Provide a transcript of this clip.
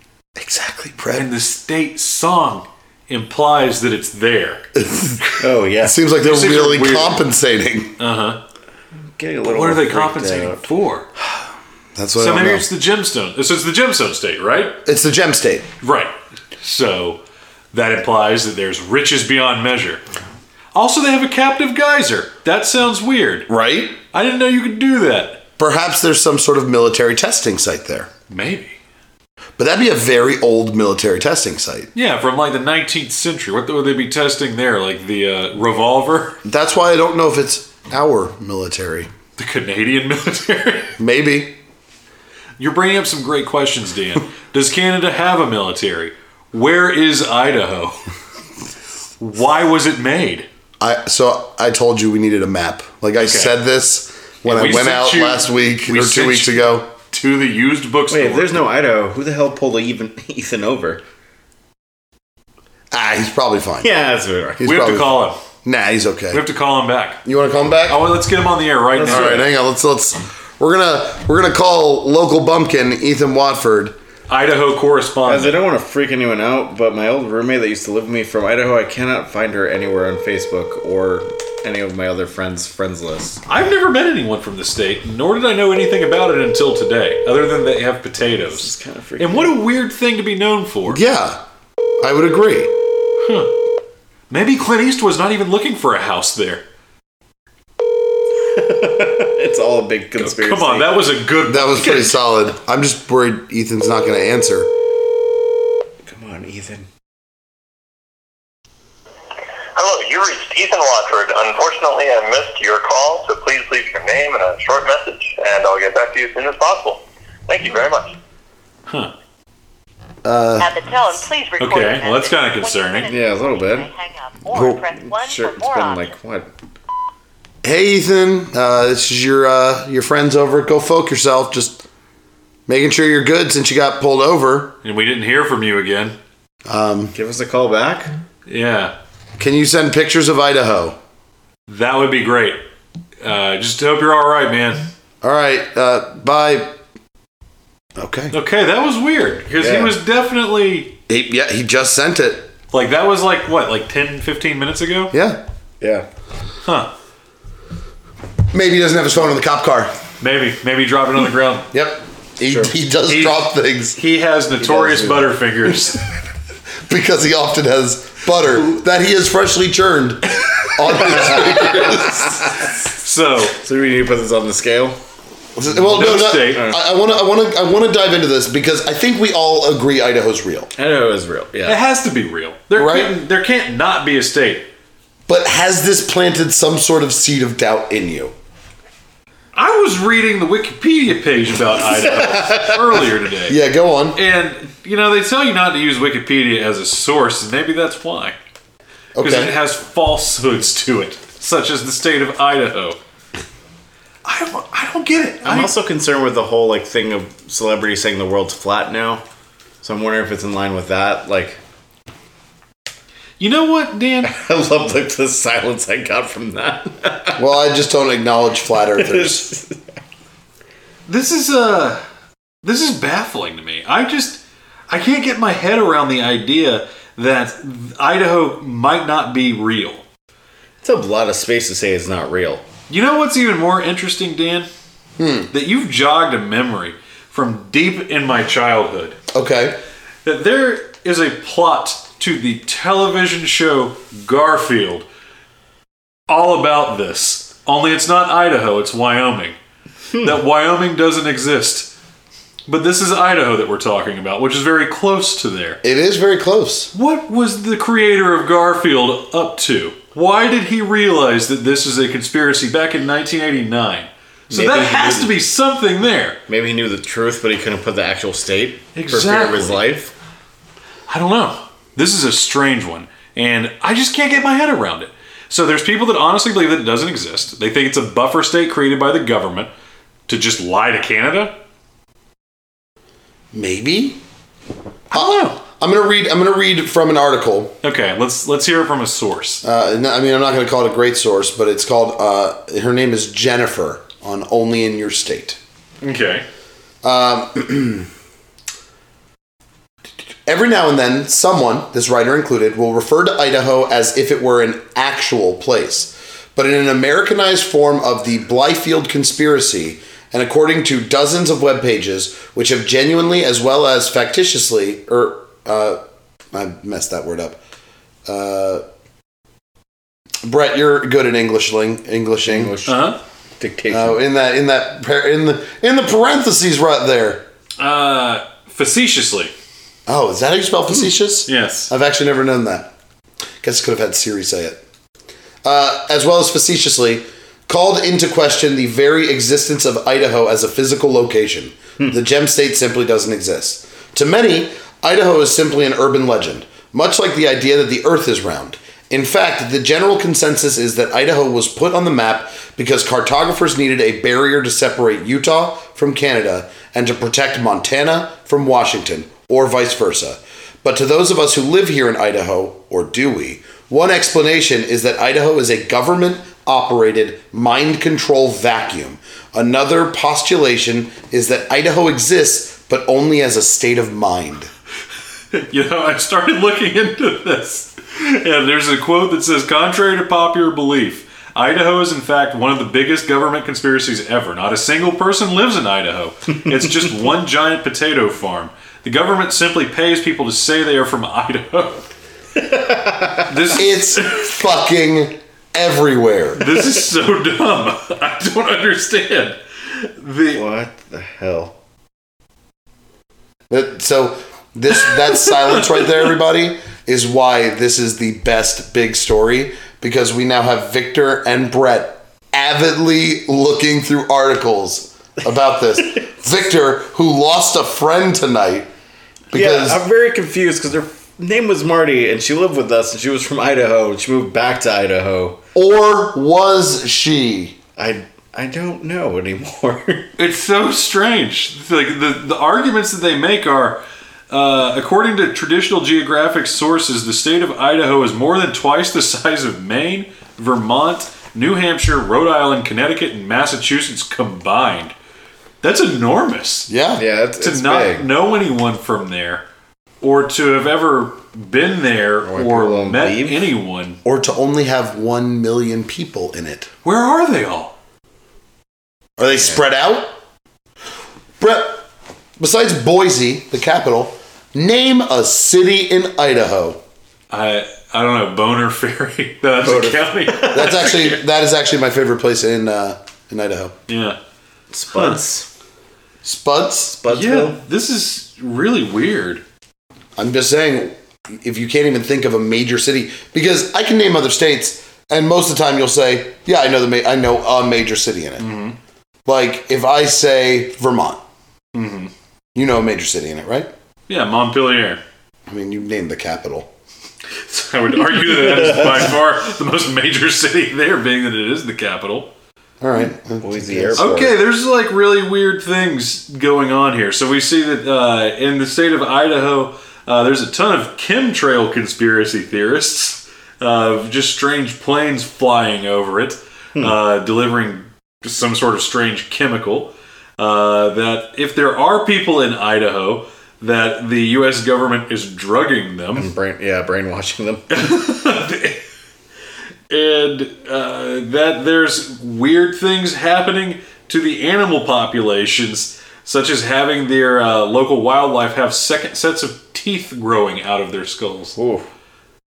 Exactly, Brett. And the state song implies that it's there. Oh yeah. Seems like they're These things are really weird. compensating. Getting a little What are they freaked compensating out. for? That's what So I maybe don't know. it's the gemstone. So it's the gemstone state, right? It's the gem state. Right. So that implies that there's riches beyond measure. Also, they have a captive geyser. That sounds weird. Right? I didn't know you could do that. Perhaps there's some sort of military testing site there. Maybe. But that'd be a very old military testing site. Yeah, from like the 19th century. What would they be testing there? Like the uh, revolver? That's why I don't know if it's our military. The Canadian military? Maybe. You're bringing up some great questions, Dan. Does Canada have a military? Where is Idaho? Why was it made? I so I told you we needed a map. Like I said this when And I we went sent out you- last week we or two sent weeks you- ago. To the used bookstore. Wait, if there's no Idaho, who the hell pulled even Ethan over? Ah, he's probably fine. Yeah, that's what He's we have to probably- call him. Nah, he's okay. We have to call him back. you want to come back? Oh, well, let's get him on the air right now. All right, hang on. Let's let's we're gonna we're gonna call local bumpkin Ethan Watford. Idaho Guys, I correspondent. don't want to freak anyone out, but my old roommate that used to live with me from Idaho, I cannot find her anywhere on Facebook or any of my other friends' friends list. I've never met anyone from the state, nor did I know anything about it until today, other than they have potatoes. This is kind of freaking. and what a weird thing to be known for. Yeah, I would agree. Maybe Clint Eastwood's not even looking for a house there. It's all a big conspiracy. Come on, that was a good. That was pretty solid. I'm just worried Ethan's not gonna answer. Come on, Ethan. Hello, you reached Ethan Watford. Unfortunately, I missed your call, so please leave your name and a short message, and I'll get back to you as soon as possible. Thank you very much. Huh. At the tone, please record. Okay, your well, that's message. kinda When you concerning. Uh, finish, Yeah, a little please bit. Hang up or Well, press one Sure, for it's more been options. like what? Hey Ethan, uh, this is your uh, your friends over at Go Folk Yourself. Just making sure you're good since you got pulled over. And we didn't hear from you again. Um, Give us a call back. Yeah, can you send pictures of Idaho? that would be great. Uh, just hope you're all right, man. All right, uh, bye. Okay. Okay, that was weird because he Yeah. was definitely He, yeah, he just sent it. like that was like what like 10, 15 minutes ago. Yeah. Yeah. Huh? Maybe he doesn't have his phone in the cop car. Maybe maybe drop it on the ground. Yep. He, he does He- drop things He has notorious do butterfingers. because he often has butter that he has freshly churned on his so So we need to put this on the scale. fingers. well, no, No no state. I want to, I want to, I want to dive into this because I think we all agree Idaho's real. Idaho is real. Yeah. it has to be real. There Right. can't, there can't not be a state. But has this planted some sort of seed of doubt in you? I was reading the Wikipedia page about Idaho earlier today. Yeah, go on. And you know they tell you not to use Wikipedia as a source, and maybe that's why. because it Okay. has falsehoods to it, such as the state of Idaho. I don't, I don't get it. I'm I- also concerned with the whole like thing of celebrities saying the world's flat now. So I'm wondering if it's in line with that. Like, you know what, Dan? I love like the silence I got from that. well, I just don't acknowledge flat earthers. This is uh, this is baffling to me. I just I can't get my head around the idea that Idaho might not be real. It's a lot of space to say it's not real. You know what's even more interesting, Dan? That you've jogged a memory from deep in my childhood. Okay. that there is a plot to the television show Garfield all about this. Only it's not Idaho, it's Wyoming. Hmm. that Wyoming doesn't exist. But this is Idaho that we're talking about, which is very close to there. It is very close. What was the creator of Garfield up to? Why did he realize that this is a conspiracy back in 1989? So Maybe that he has to didn't. be something there. Maybe he knew the truth, but he couldn't put the actual state for fear of his Exactly. life. I don't know. This is a strange one, and I just can't get my head around it. So there's people that honestly believe that it doesn't exist. They think it's a buffer state created by the government to just lie to Canada. Maybe. I don't know. I'm gonna read. I'm gonna read from an article. Okay, let's let's hear it from a source. Uh, no, I mean, I'm not gonna call it a great source, but it's called. Uh, her name is Jennifer on Only in Your State. okay. Every now and then, someone, this writer included, will refer to Idaho as if it were an actual place, but in an Americanized form of the Blyfield conspiracy, and according to dozens of web pages, which have genuinely as well as factitiously, or uh, I messed that word up. Uh, Brett, you're good at Englishling, Englishing. Uh Dictation. Oh, in that, in that, par- in the, in the parentheses right there. huh. Uh, facetiously. Oh, is that how you spell facetious? Yes. I've actually never known that. Guess I could have had Siri say it. Uh, as well as facetiously, called into question the very existence of Idaho as a physical location. The gem state simply doesn't exist. To many, Idaho is simply an urban legend, much like the idea that the earth is round. In fact, the general consensus is that Idaho was put on the map because cartographers needed a barrier to separate Utah from Canada and to protect Montana from Washington, or vice versa. But to those of us who live here in Idaho, or do we, one explanation is that Idaho is a government operated mind control vacuum. Another postulation is that Idaho exists, but only as a state of mind. You know, I started looking into this, and there's a quote that says, "Contrary to popular belief." Idaho is in fact one of the biggest government conspiracies ever. Not a single person lives in Idaho. It's just one giant potato farm. The government simply pays people to say they are from Idaho. this It's fucking everywhere. this is so dumb. I don't understand. The what the hell? That- So this that silence right there, everybody, is why this is the best big story because we now have Victor and Brett avidly looking through articles about this. Victor, who lost a friend tonight Yeah, because I'm very confused because her name was Marty, and she lived with us, and she was from Idaho, and she moved back to Idaho. or was she? I I don't know anymore. It's so strange. It's Like the, the arguments that they make are, uh, according to traditional geographic sources, the state of Idaho is more than twice the size of Maine, Vermont, New Hampshire, Rhode Island, Connecticut, and Massachusetts combined. That's enormous. Yeah. yeah, it's, to it's not big. know anyone from there, or to have ever been there Or or, people don't met leave. anyone. Or to only have one million people in it. Where are they all? Are they spread out? Brett, besides Boise, the capital, name a city in Idaho. I I don't know. Boner Ferry. No, that's a county. That's actually that is actually my favorite place in uh, in Idaho. yeah. Spuds. Spuds. Spudsville. Yeah, this is really weird. I'm just saying, if you can't even think of a major city, because I can name other states, and most of the time you'll say, "Yeah, I know the ma- I know a major city in it." Like if I say Vermont, you know a major city in it, right? Yeah, Montpelier. I mean, you named the capital. I would argue that that is by far the most major city there, being that it is the capital. All right, Boise Airport. Okay, there's like really weird things going on here. So we see that uh, in the state of Idaho, uh, there's a ton of chemtrail conspiracy theorists uh, of just strange planes flying over it, uh, delivering some sort of strange chemical. Uh, that if there are people in Idaho, that the U.S. government is drugging them. Brain, yeah, brainwashing them. and uh, that there's weird things happening to the animal populations, such as having their uh, local wildlife have second sets of teeth growing out of their skulls. Ooh.